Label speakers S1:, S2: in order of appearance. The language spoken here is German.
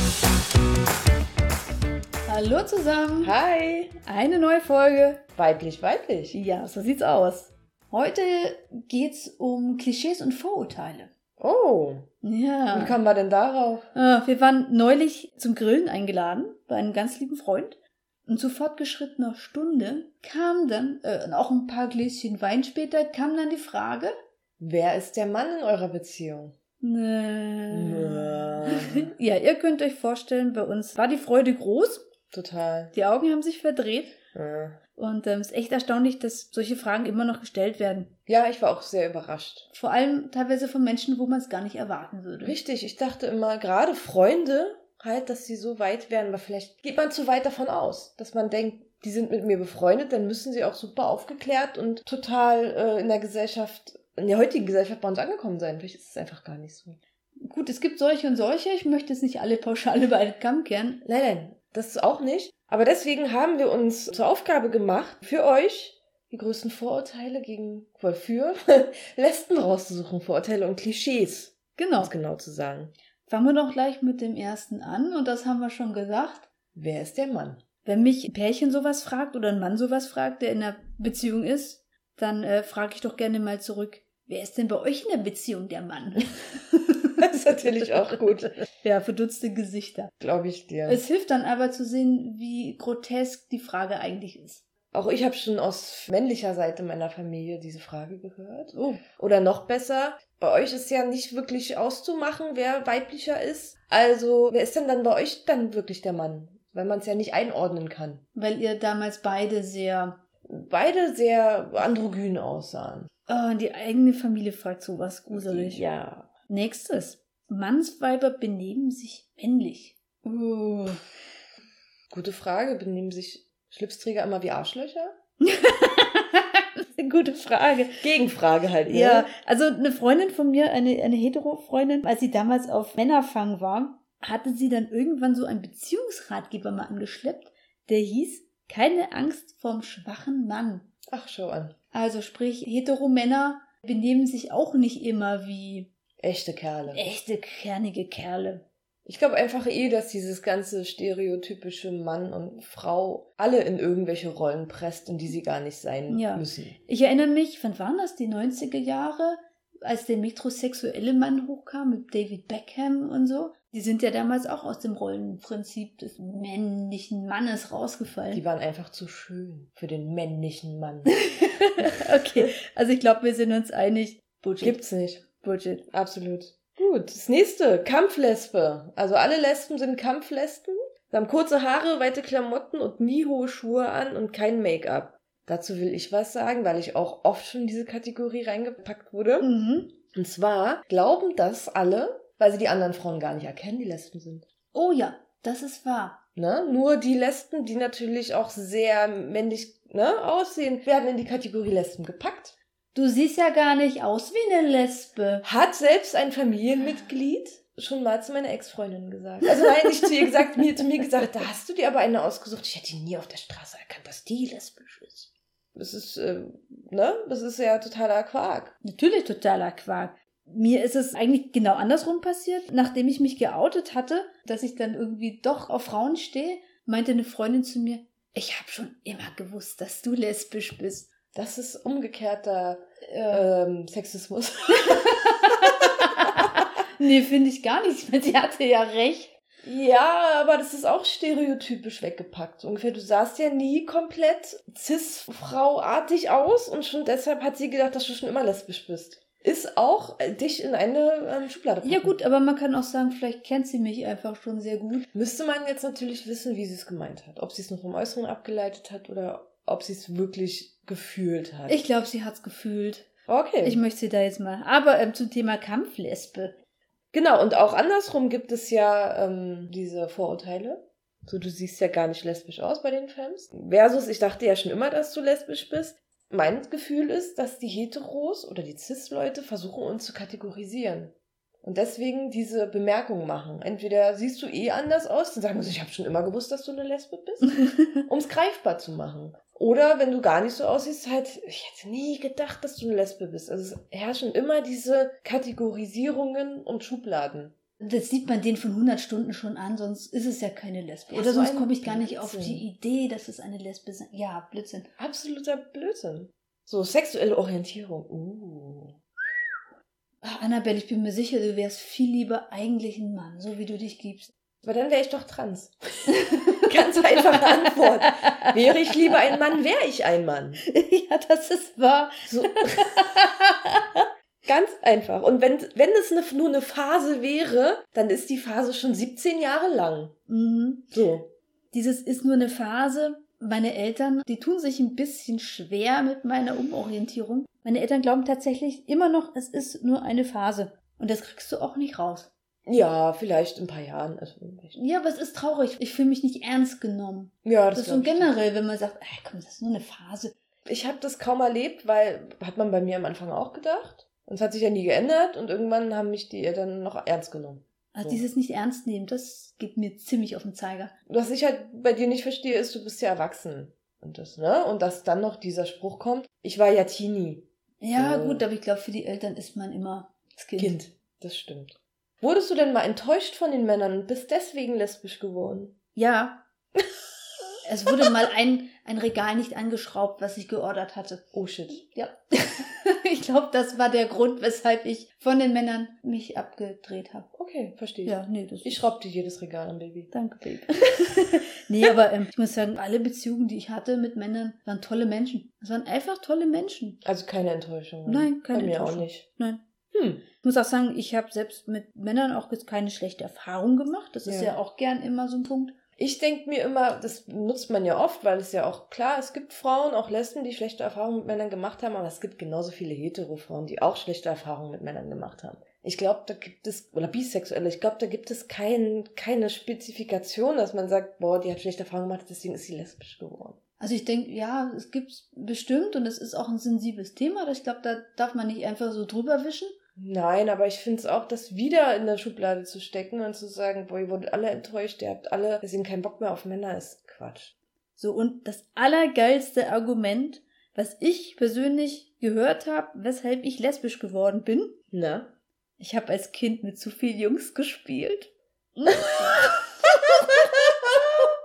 S1: Hallo zusammen,
S2: Hi!
S1: eine neue Folge.
S2: Weiblich, weiblich.
S1: Ja, so sieht's aus. Heute geht's um Klischees und Vorurteile.
S2: Oh,
S1: Ja.
S2: wie kommen wir denn darauf?
S1: Äh, Wir waren neulich zum Grillen eingeladen bei einem ganz lieben Freund. Und zu fortgeschrittener Stunde kam dann, äh, und auch ein paar Gläschen Wein später, kam dann die Frage.
S2: Wer ist der Mann in eurer Beziehung?
S1: Nö.
S2: Nö.
S1: ne, ja, ihr könnt euch vorstellen, bei uns war die Freude groß.
S2: Total.
S1: Die Augen haben sich verdreht.
S2: Äh.
S1: Und es ähm, ist echt erstaunlich, dass solche Fragen immer noch gestellt werden.
S2: Ja, ich war auch sehr überrascht.
S1: Vor allem teilweise von Menschen, wo man es gar nicht erwarten würde.
S2: Richtig, ich dachte immer, gerade Freunde, halt, dass sie so weit wären, aber vielleicht geht man zu weit davon aus, dass man denkt, die sind mit mir befreundet, dann müssen sie auch super aufgeklärt und total äh, in der Gesellschaft, in der heutigen Gesellschaft bei uns angekommen sein. Vielleicht ist es einfach gar nicht so.
S1: Gut, es gibt solche und solche. Ich möchte jetzt nicht alle pauschal über einen Kamm kehren.
S2: Nein, nein, das auch nicht. Aber deswegen haben wir uns zur Aufgabe gemacht, für euch die größten Vorurteile gegen, wohl für, Lesben rauszusuchen, Vorurteile und Klischees, um
S1: Genau.
S2: es genau zu sagen.
S1: Fangen wir doch gleich mit dem ersten an und das haben wir schon gesagt.
S2: Wer ist der Mann?
S1: Wenn mich ein Pärchen sowas fragt oder ein Mann sowas fragt, der in einer Beziehung ist, dann äh, frage ich doch gerne mal zurück, wer ist denn bei euch in der Beziehung der Mann?
S2: Das ist natürlich auch gut.
S1: Ja, verdutzte Gesichter.
S2: Glaube ich dir.
S1: Es hilft dann aber zu sehen, wie grotesk die Frage eigentlich ist.
S2: auch ich habe schon aus männlicher Seite meiner Familie diese Frage gehört.
S1: Oh,
S2: Oder noch besser, bei euch ist ja nicht wirklich auszumachen, wer weiblicher ist. Also, wer ist denn dann bei euch dann wirklich der Mann? Weil man es ja nicht einordnen kann.
S1: weil ihr damals beide sehr...
S2: Beide sehr androgyn aussahen.
S1: Oh, die eigene Familie fragt sowas gruselig.
S2: Ja.
S1: Nächstes. Mannsweiber benehmen sich männlich. Uh.
S2: Gute Frage. Benehmen sich Schlipsträger immer wie Arschlöcher?
S1: das ist eine gute Frage.
S2: Gegenfrage halt, ne?
S1: Ja, also eine Freundin von mir, eine, eine Hetero-Freundin, als sie damals auf Männerfang war, hatte sie dann irgendwann so einen Beziehungsratgeber mal angeschleppt, der hieß Keine Angst vorm schwachen Mann.
S2: Ach, schau an.
S1: Also sprich, Hetero-Männer benehmen sich auch nicht immer wie
S2: Echte Kerle.
S1: echte kernige Kerle.
S2: Ich glaube einfach eh, dass dieses ganze stereotypische Mann und Frau alle in irgendwelche Rollen presst, in die sie gar nicht sein
S1: Ja.
S2: müssen.
S1: Ich erinnere mich, wann waren das, die 90er Jahre, als der metrosexuelle Mann hochkam mit David Beckham und so? Die sind ja damals auch aus dem Rollenprinzip des männlichen Mannes rausgefallen.
S2: Die waren einfach zu schön für den männlichen Mann.
S1: okay, also ich glaube, wir sind uns einig. Bullshit.
S2: Gibt's nicht.
S1: Bullshit.
S2: Absolut. Gut, das nächste, Kampflesbe. Also alle Lesben sind Kampflesben. Sie haben kurze Haare, weite Klamotten und nie hohe Schuhe an und kein Make-up. Dazu will ich was sagen, weil ich auch oft schon in diese Kategorie reingepackt wurde.
S1: Mhm.
S2: Und zwar glauben das alle, weil sie die anderen Frauen gar nicht erkennen, die Lesben sind.
S1: Oh ja, das ist wahr.
S2: Ne? Nur die Lesben, die natürlich auch sehr männlich ne, aussehen, werden in die Kategorie Lesben gepackt.
S1: Du siehst ja gar nicht aus wie eine Lesbe.
S2: Hat selbst ein Familienmitglied schon mal zu meiner Ex-Freundin gesagt. Also nein, nicht zu ihr gesagt, mir zu mir gesagt, da hast du dir aber eine ausgesucht. Ich hätte die nie auf der Straße erkannt, dass die lesbisch ist. Das ist, äh, ne? Das ist ja totaler Quark.
S1: Natürlich totaler Quark. Mir ist es eigentlich genau andersrum passiert. Nachdem ich mich geoutet hatte, dass ich dann irgendwie doch auf Frauen stehe, meinte eine Freundin zu mir, ich habe schon immer gewusst, dass du lesbisch bist. Äh,
S2: Das ist umgekerter ähm, Sexismus.
S1: Nee, finde ich gar nicht. weil Sie hatte ja recht.
S2: Ja, aber das ist auch stereotypisch weggepackt. So Ungefähr, du sahst ja nie komplett cis-frauartig aus und schon deshalb hat sie gedacht, dass du schon immer lesbisch bist. Ist auch äh, dich in eine ähm, Schublade. Packen.
S1: Ja gut, aber man kann auch sagen, vielleicht kennt sie mich einfach schon sehr gut.
S2: Müsste man jetzt natürlich wissen, wie sie es gemeint hat. Ob sie es nur vom Äußeren abgeleitet hat oder ob sie es wirklich gefühlt hat.
S1: Ich glaube, sie hat's gefühlt.
S2: okay.
S1: Ich möchte sie da jetzt mal. Aber ähm, zum Thema Kampflesbe.
S2: genau, und auch andersrum gibt es ja ähm, diese Vorurteile. So, du siehst ja gar nicht lesbisch aus bei den Femmes. Versus, ich dachte ja schon immer, dass du lesbisch bist. mein Gefühl ist, dass die Heteros oder die Cis-Leute versuchen, uns zu kategorisieren. Und deswegen diese Bemerkung machen. Entweder siehst du eh anders aus, dann sagen sie, ich habe schon immer gewusst, dass du eine Lesbe bist, um es greifbar zu machen. Oder wenn du gar nicht so aussiehst, halt, ich hätte nie gedacht, dass du eine Lesbe bist. Also es herrschen immer diese Kategorisierungen und Schubladen.
S1: Das sieht man den von 100 Stunden schon an, sonst ist es ja keine Lesbe.
S2: Ja,
S1: Oder
S2: so
S1: sonst
S2: ein
S1: komme ich gar nicht auf
S2: Blödsinn.
S1: die Idee, dass es eine Lesbe sein Ja, Blödsinn.
S2: Absoluter Blödsinn. So, sexuelle Orientierung. Uh.
S1: Ach, Ah, Annabelle, ich bin mir sicher, du wärst viel lieber eigentlich ein Mann, so wie du dich gibst.
S2: Aber dann wäre ich doch trans. Ganz einfache Antwort. Wäre ich lieber ein Mann, wäre ich ein Mann.
S1: ja, das ist wahr.
S2: So. Ganz einfach. Und wenn, wenn es eine, nur eine Phase wäre, dann ist die Phase schon 17 Jahre lang.
S1: Mhm.
S2: So.
S1: dieses ist nur eine Phase. Meine Eltern, die tun sich ein bisschen schwer mit meiner Umorientierung. Meine Eltern glauben tatsächlich immer noch, es ist nur eine Phase. Und das kriegst du auch nicht raus.
S2: Ja, vielleicht in ein paar Jahren. Also, vielleicht-
S1: Ja, aber es ist traurig. Ich fühle mich nicht ernst genommen.
S2: ja,
S1: Das, ist so
S2: glaub ich.
S1: generell, wenn man sagt, ey, komm, das ist nur eine Phase.
S2: Ich habe das kaum erlebt, weil hat man bei mir am Anfang auch gedacht. Und es hat sich ja nie geändert und irgendwann haben mich die Eltern noch ernst genommen.
S1: Also
S2: So.
S1: dieses nicht ernst nehmen, das geht mir ziemlich auf den Zeiger.
S2: Was ich halt bei dir nicht verstehe, ist, du bist ja erwachsen. Und das, ne? Und dass dann noch dieser Spruch kommt, ich war ja Teenie.
S1: Ja,
S2: So.
S1: gut, aber ich glaube, für die Eltern ist man immer das Kind.
S2: Das stimmt. Wurdest du denn mal enttäuscht von den Männern und bist deswegen lesbisch geworden?
S1: Ja. es wurde mal ein, ein Regal nicht angeschraubt, was ich geordert hatte.
S2: Oh shit.
S1: Ja. ich glaube, das war der Grund, weshalb ich von den Männern mich abgedreht habe.
S2: Okay, verstehe.
S1: Ja, nee, das
S2: Ich schraub dir jedes Regal an, Baby.
S1: Danke, Baby. nee, aber ähm, ich muss sagen, alle Beziehungen, die ich hatte mit Männern, waren tolle Menschen. Es waren einfach tolle Menschen.
S2: Also keine Enttäuschung.
S1: Nein, keine
S2: Bei mir
S1: Enttäuschung.
S2: auch nicht.
S1: Nein.
S2: Hm.
S1: Ich muss auch sagen, ich habe selbst mit Männern auch jetzt keine schlechte Erfahrung gemacht. Das ist
S2: Ja.
S1: ja auch gern immer so ein Punkt.
S2: Ich denke mir immer, das nutzt man ja oft, weil es ja auch klar, es gibt Frauen, auch Lesben, die schlechte Erfahrungen mit Männern gemacht haben, aber es gibt genauso viele hetero Frauen, die auch schlechte Erfahrungen mit Männern gemacht haben. Ich glaube, da gibt es, oder bisexuelle, ich glaube, da gibt es kein, keine Spezifikation, dass man sagt, boah, die hat schlechte Erfahrungen gemacht, deswegen ist sie lesbisch geworden.
S1: Also ich denke, ja, es gibt bestimmt und es ist auch ein sensibles Thema. Ich glaube, da darf man nicht einfach so drüber wischen.
S2: Nein, aber ich finde es auch, das wieder in der Schublade zu stecken und zu sagen, boah, ihr wurdet alle enttäuscht, ihr habt alle, deswegen keinen Bock mehr auf Männer, ist Quatsch.
S1: So, und das allergeilste Argument, was ich persönlich gehört habe, weshalb ich lesbisch geworden bin,
S2: Na?
S1: ich habe als Kind mit zu viel Jungs gespielt.